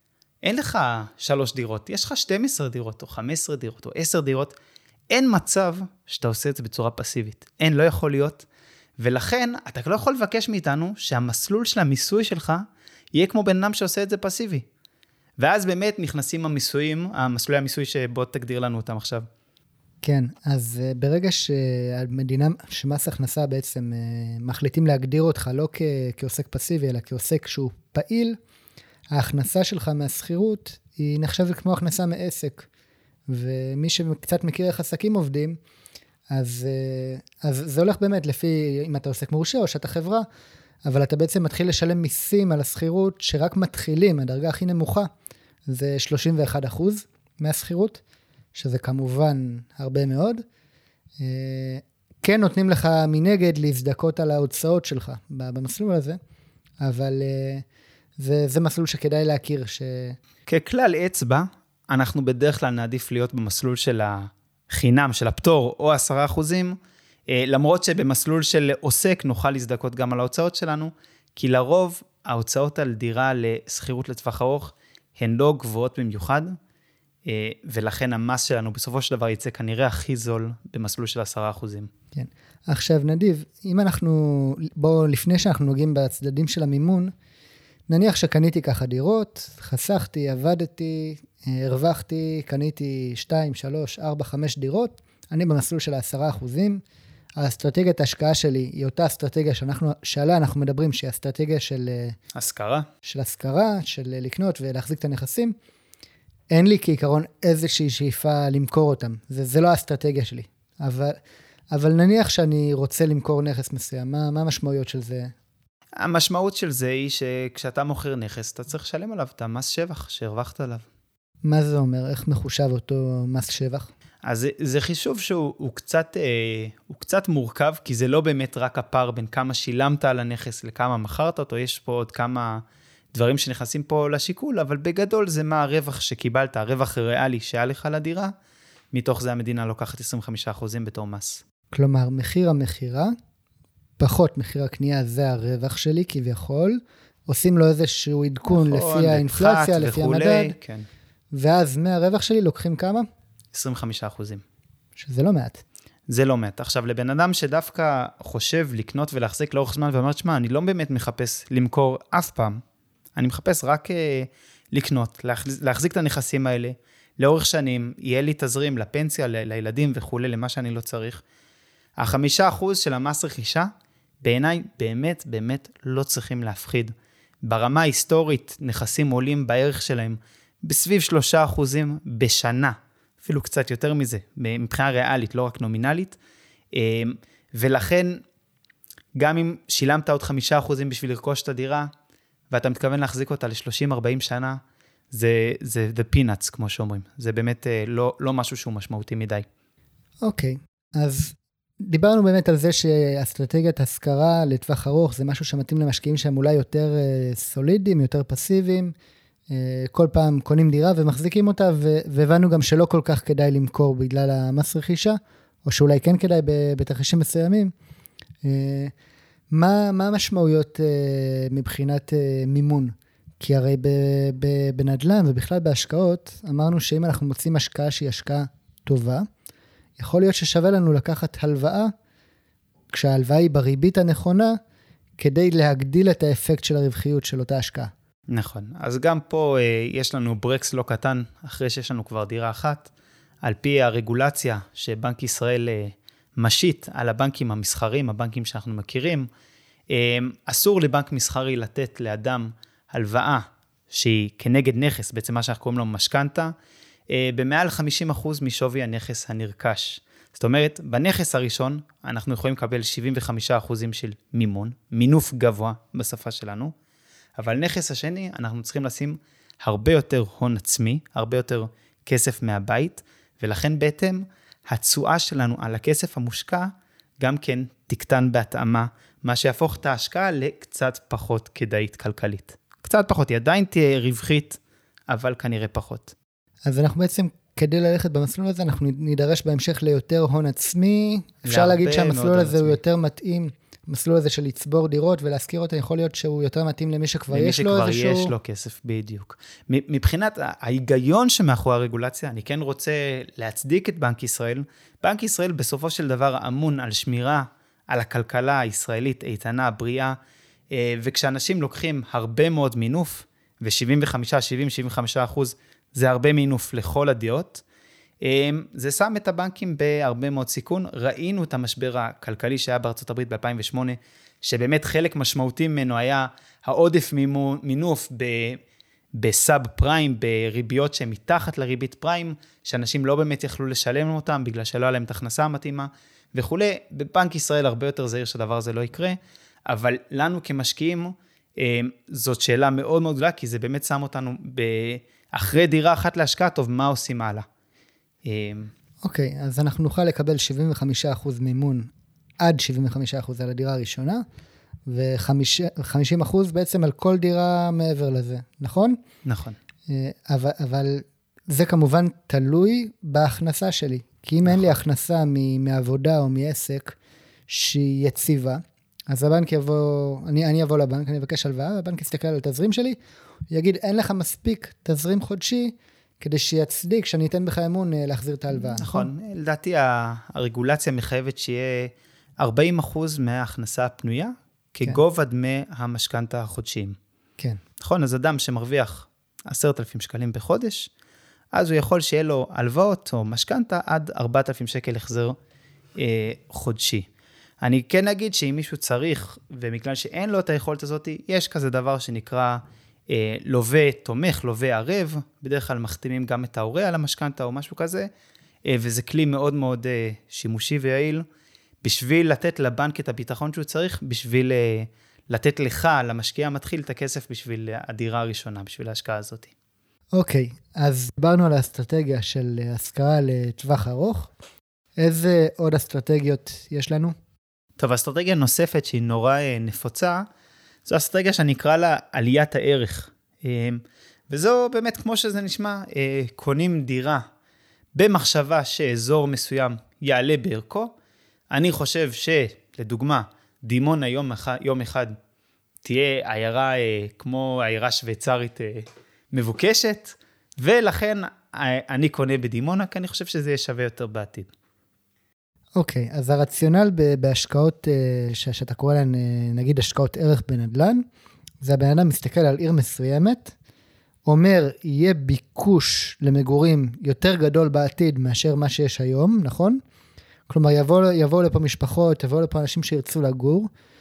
אין לך שלוש דירות, יש לך 12 דירות, או 15 דירות, או 10 דירות, אין מצב שאתה עושה את זה בצורה פסיבית. אין, לא יכול להיות. ולכן, אתה לא יכול לבקש מאיתנו שהמסלול של המיסוי שלך יהיה כמו בן אדם שעושה את זה פסיבי. ואז באמת נכנסים המיסויים, המסלולי המיסוי שבוא תגדיר לנו אותם עכשיו. כן, אז uh, ברגע שהמדינה, שמס הכנסה בעצם uh, מחליטים להגדיר אותך לא כ- כעוסק פסיבי, אלא כעוסק שהוא פעיל, ההכנסה שלך מהשכירות היא נחשבת כמו הכנסה מעסק. ומי שקצת מכיר איך עסקים עובדים, אז, uh, אז זה הולך באמת לפי אם אתה עוסק מורשה או שאתה חברה, אבל אתה בעצם מתחיל לשלם מיסים על השכירות שרק מתחילים, הדרגה הכי נמוכה זה 31 אחוז מהשכירות. שזה כמובן הרבה מאוד. אה, כן נותנים לך מנגד להזדכות על ההוצאות שלך במסלול הזה, אבל אה, זה, זה מסלול שכדאי להכיר. ש... ככלל אצבע, אנחנו בדרך כלל נעדיף להיות במסלול של החינם, של הפטור, או 10 אחוזים, אה, למרות שבמסלול של עוסק נוכל להזדכות גם על ההוצאות שלנו, כי לרוב ההוצאות על דירה לשכירות לטווח ארוך הן לא גבוהות במיוחד. אה, ולכן המס שלנו בסופו של דבר יצא כנראה הכי זול במסלול של 10%. כן. עכשיו, נדיב, אם אנחנו, בואו, לפני שאנחנו נוגעים בצדדים של המימון, נניח שקניתי ככה דירות, חסכתי, עבדתי, הרווחתי, קניתי 2, 3, 4, 5 דירות, אני במסלול של ה-10%. האסטרטגיית ההשקעה שלי היא אותה אסטרטגיה שאנחנו, שעליה אנחנו מדברים, שהיא אסטרטגיה של... אה, השכרה. של השכרה, של לקנות ולהחזיק את הנכסים. אין לי כעיקרון איזושהי שאיפה למכור אותם. זה, זה לא האסטרטגיה שלי. אבל, אבל נניח שאני רוצה למכור נכס מסוים, מה, מה המשמעויות של זה? המשמעות של זה היא שכשאתה מוכר נכס, אתה צריך לשלם עליו את המס שבח שהרווחת עליו. מה זה אומר? איך מחושב אותו מס שבח? אז זה, זה חישוב שהוא קצת, אה, הוא קצת מורכב, כי זה לא באמת רק הפער בין כמה שילמת על הנכס לכמה מכרת אותו, יש פה עוד כמה דברים שנכנסים פה לשיקול, אבל בגדול זה מה הרווח שקיבלת, הרווח הריאלי שהיה לך לדירה, מתוך זה המדינה לוקחת 25% בתור מס. כלומר, מחיר המכירה, פחות מחיר הקנייה, זה הרווח שלי כביכול, עושים לו איזשהו עדכון נכון, לפי האינפלציה, לפי וכולי, המדד, כן. ואז מהרווח שלי לוקחים כמה? 25 אחוזים. שזה לא מעט. זה לא מעט. עכשיו, לבן אדם שדווקא חושב לקנות ולהחזיק לאורך זמן ואומר, שמע, אני לא באמת מחפש למכור אף פעם, אני מחפש רק uh, לקנות, להחזיק, להחזיק את הנכסים האלה לאורך שנים, יהיה לי תזרים לפנסיה, ל- לילדים וכולי, למה שאני לא צריך. החמישה אחוז של המס רכישה, בעיניי באמת באמת לא צריכים להפחיד. ברמה ההיסטורית, נכסים עולים בערך שלהם בסביב שלושה אחוזים בשנה, אפילו קצת יותר מזה, מבחינה ריאלית, לא רק נומינלית. אה, ולכן, גם אם שילמת עוד חמישה אחוזים בשביל לרכוש את הדירה, ואתה מתכוון להחזיק אותה ל-30-40 שנה, זה, זה the peanuts, כמו שאומרים. זה באמת אה, לא, לא משהו שהוא משמעותי מדי. אוקיי, okay. אז דיברנו באמת על זה שאסטרטגיית השכרה לטווח ארוך זה משהו שמתאים למשקיעים שהם אולי יותר אה, סולידיים, יותר פסיביים. אה, כל פעם קונים דירה ומחזיקים אותה, והבנו גם שלא כל כך כדאי למכור בגלל המס רכישה, או שאולי כן כדאי בתרחישים מסוימים. מה, מה המשמעויות uh, מבחינת מימון? כי הרי בנדל"ן ובכלל בהשקעות, אמרנו שאם אנחנו מוצאים השקעה שהיא השקעה טובה, יכול להיות ששווה לנו לקחת הלוואה, כשההלוואה היא בריבית הנכונה, כדי להגדיל את האפקט של הרווחיות של אותה השקעה. נכון. אז גם פה אה, יש לנו ברקס לא קטן, אחרי שיש לנו כבר דירה אחת. על פי הרגולציה שבנק ישראל אה, משית על הבנקים המסחרים, הבנקים שאנחנו מכירים, אמ, אסור לבנק מסחרי לתת לאדם הלוואה שהיא כנגד נכס, בעצם מה שאנחנו קוראים לו משכנתה, אה, במעל 50% משווי הנכס הנרכש. זאת אומרת, בנכס הראשון אנחנו יכולים לקבל 75% של מימון, מינוף גבוה בשפה שלנו, אבל נכס השני, אנחנו צריכים לשים הרבה יותר הון עצמי, הרבה יותר כסף מהבית, ולכן בהתאם, התשואה שלנו על הכסף המושקע גם כן תקטן בהתאמה, מה שיהפוך את ההשקעה לקצת פחות כדאית כלכלית. קצת פחות, היא עדיין תהיה רווחית, אבל כנראה פחות. אז אנחנו בעצם, כדי ללכת במסלול הזה, אנחנו נידרש בהמשך ליותר הון עצמי. אפשר להגיד שהמסלול הזה עצמי. הוא יותר מתאים המסלול הזה של לצבור דירות ולהשכיר אותן, יכול להיות שהוא יותר מתאים למי שכבר יש לו איזשהו... למי שכבר יש לו כסף, בדיוק. מבחינת ההיגיון שמאחורי הרגולציה, אני כן רוצה להצדיק את בנק ישראל. בנק ישראל בסופו של דבר אמון על שמירה על הכלכלה הישראלית איתנה, בריאה, אה, וכשאנשים לוקחים הרבה מאוד מינוף, ו-75, 70, 75 אחוז, זה הרבה מינוף לכל הדעות, זה שם את הבנקים בהרבה מאוד סיכון. ראינו את המשבר הכלכלי שהיה בארצות הברית ב-2008, שבאמת חלק משמעותי ממנו היה העודף מינוף ב... בסאב פריים, בריביות שהן מתחת לריבית פריים, שאנשים לא באמת יכלו לשלם אותם בגלל שלא היה להם את ההכנסה המתאימה וכולי. בבנק ישראל הרבה יותר זהיר שהדבר הזה לא יקרה, אבל לנו כמשקיעים, אמ, זאת שאלה מאוד מאוד גדולה, כי זה באמת שם אותנו ב... אחרי דירה אחת להשקעה, טוב, מה עושים הלאה? אמ, אוקיי, okay, אז אנחנו נוכל לקבל 75% מימון עד 75% על הדירה הראשונה, ו-50% בעצם על כל דירה מעבר לזה, נכון? נכון. אה, אבל, אבל זה כמובן תלוי בהכנסה שלי. כי אם נכון. אין לי נכון. הכנסה מעבודה או מעסק שהיא יציבה, אז הבנק יבוא, אני, אני אבוא לבנק, אני אבקש הלוואה, הבנק יסתכל על התזרים שלי, יגיד, אין לך מספיק תזרים חודשי כדי שיצדיק שאני אתן בך אמון אה, להחזיר את ההלוואה. נכון, נכון? לדעתי הרגולציה מחייבת שיהיה 40 אחוז מההכנסה הפנויה כגובה כן. דמי המשכנתה החודשיים. כן. נכון, אז אדם שמרוויח 10,000 שקלים בחודש, אז הוא יכול שיהיה לו הלוואות או משכנתה עד 4,000 שקל החזר אה, חודשי. אני כן אגיד שאם מישהו צריך, ובגלל שאין לו את היכולת הזאת, יש כזה דבר שנקרא לווה תומך, לווה ערב, בדרך כלל מחתימים גם את ההורה על המשכנתה או משהו כזה, אה, וזה כלי מאוד מאוד אה, שימושי ויעיל, בשביל לתת לבנק את הביטחון שהוא צריך, בשביל אה, לתת לך, למשקיע המתחיל, את הכסף בשביל הדירה הראשונה, בשביל ההשקעה הזאת. אוקיי, okay, אז דיברנו על האסטרטגיה של השכרה לטווח ארוך. איזה עוד אסטרטגיות יש לנו? טוב, אסטרטגיה נוספת שהיא נורא אה, נפוצה, זו אסטרטגיה שאני אקרא לה עליית הערך. אה, וזו באמת, כמו שזה נשמע, אה, קונים דירה במחשבה שאזור מסוים יעלה בערכו. אני חושב שלדוגמה, דימונה יום אחד, יום אחד תהיה עיירה כמו עיירה שוויצרית מבוקשת, ולכן אני קונה בדימונה, כי אני חושב שזה יהיה שווה יותר בעתיד. אוקיי, okay, אז הרציונל בהשקעות, אה, שאתה קורא להן, אה, נגיד השקעות ערך בנדל"ן, זה הבן אדם מסתכל על עיר מסוימת, אומר, יהיה ביקוש למגורים יותר גדול בעתיד מאשר מה שיש היום, נכון? כלומר, יבואו יבוא לפה משפחות, יבואו לפה אנשים שירצו לגור,